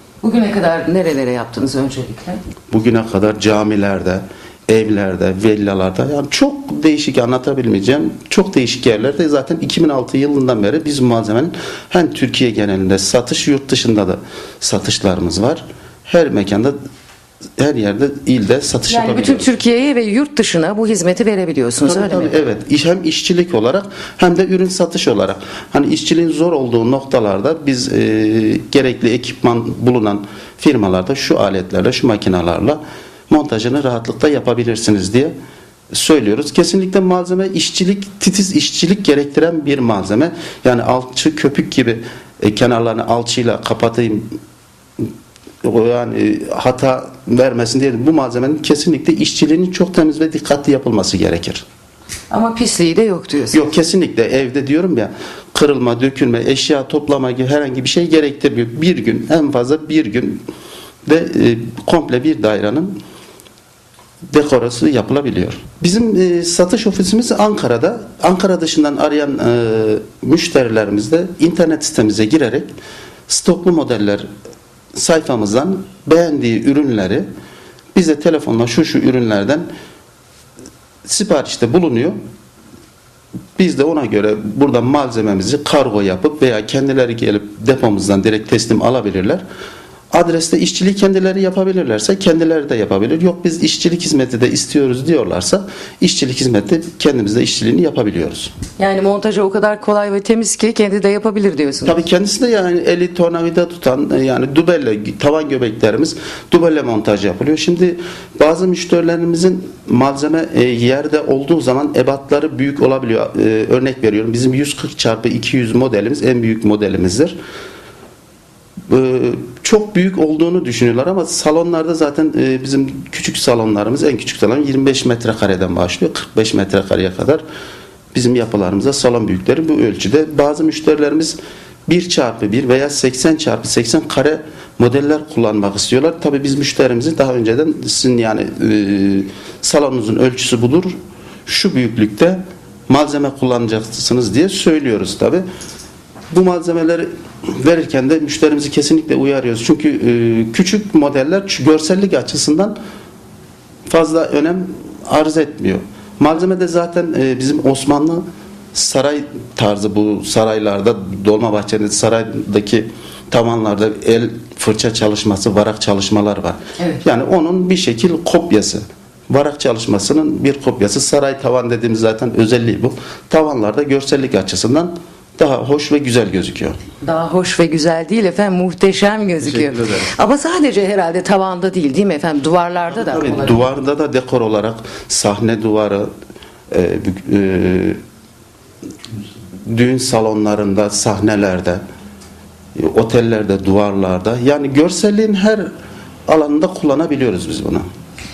Bugüne kadar nerelere yaptınız öncelikle? bugüne kadar camilerde, evlerde, villalarda yani çok değişik anlatabilmeyeceğim çok değişik yerlerde zaten 2006 yılından beri biz malzemenin hem Türkiye genelinde satış yurt dışında da satışlarımız var. Her mekanda her yerde ilde satış Yani bütün yapabiliyoruz. Türkiye'ye ve yurt dışına bu hizmeti verebiliyorsunuz Tabii, öyle tabii, mi? evet. İş- Hem işçilik olarak hem de ürün satış olarak. Hani işçiliğin zor olduğu noktalarda biz e, gerekli ekipman bulunan firmalarda şu aletlerle, şu makinalarla montajını rahatlıkla yapabilirsiniz diye söylüyoruz. Kesinlikle malzeme işçilik, titiz işçilik gerektiren bir malzeme. Yani alçı köpük gibi e, kenarlarını alçıyla kapatayım yani hata vermesin diye bu malzemenin kesinlikle işçiliğinin çok temiz ve dikkatli yapılması gerekir. Ama pisliği de yok diyorsunuz. Yok kesinlikle evde diyorum ya kırılma, dökülme, eşya toplama gibi herhangi bir şey gerektirmiyor. Bir gün en fazla bir gün ve e, komple bir dairenin dekorası yapılabiliyor. Bizim e, satış ofisimiz Ankara'da. Ankara dışından arayan e, müşterilerimiz de internet sitemize girerek stoklu modeller sayfamızdan beğendiği ürünleri bize telefonla şu şu ürünlerden siparişte bulunuyor. Biz de ona göre buradan malzememizi kargo yapıp veya kendileri gelip depomuzdan direkt teslim alabilirler. Adreste işçiliği kendileri yapabilirlerse kendileri de yapabilir. Yok biz işçilik hizmeti de istiyoruz diyorlarsa işçilik hizmeti kendimiz de işçiliğini yapabiliyoruz. Yani montajı o kadar kolay ve temiz ki kendi de yapabilir diyorsunuz. Tabii kendisi de yani eli tornavida tutan yani dubelle tavan göbeklerimiz dubelle montaj yapılıyor. Şimdi bazı müşterilerimizin malzeme e, yerde olduğu zaman ebatları büyük olabiliyor. E, örnek veriyorum bizim 140 çarpı 200 modelimiz en büyük modelimizdir. E, çok büyük olduğunu düşünüyorlar ama salonlarda zaten e, bizim küçük salonlarımız en küçük salon 25 metrekareden başlıyor 45 metrekareye kadar bizim yapılarımızda salon büyükleri bu ölçüde. Bazı müşterilerimiz 1 çarpı 1 veya 80 çarpı 80 kare modeller kullanmak istiyorlar. Tabii biz müşterimizi daha önceden sizin yani e, salonunuzun ölçüsü budur. Şu büyüklükte malzeme kullanacaksınız diye söylüyoruz tabii. Bu malzemeleri verirken de müşterimizi kesinlikle uyarıyoruz. Çünkü e, küçük modeller görsellik açısından fazla önem arz etmiyor. Malzeme de zaten e, bizim Osmanlı saray tarzı bu saraylarda Dolmabahçe'de saraydaki tavanlarda el fırça çalışması, varak çalışmalar var. Evet. Yani onun bir şekil kopyası. Varak çalışmasının bir kopyası. Saray tavan dediğimiz zaten özelliği bu. Tavanlarda görsellik açısından daha hoş ve güzel gözüküyor. Daha hoş ve güzel değil efendim muhteşem gözüküyor. Teşekkür ederim. Ama sadece herhalde tavanda değil değil mi efendim duvarlarda da. Tabii olabilir. duvarda da dekor olarak sahne duvarı, e, e, düğün salonlarında, sahnelerde, e, otellerde, duvarlarda yani görselliğin her alanında kullanabiliyoruz biz bunu.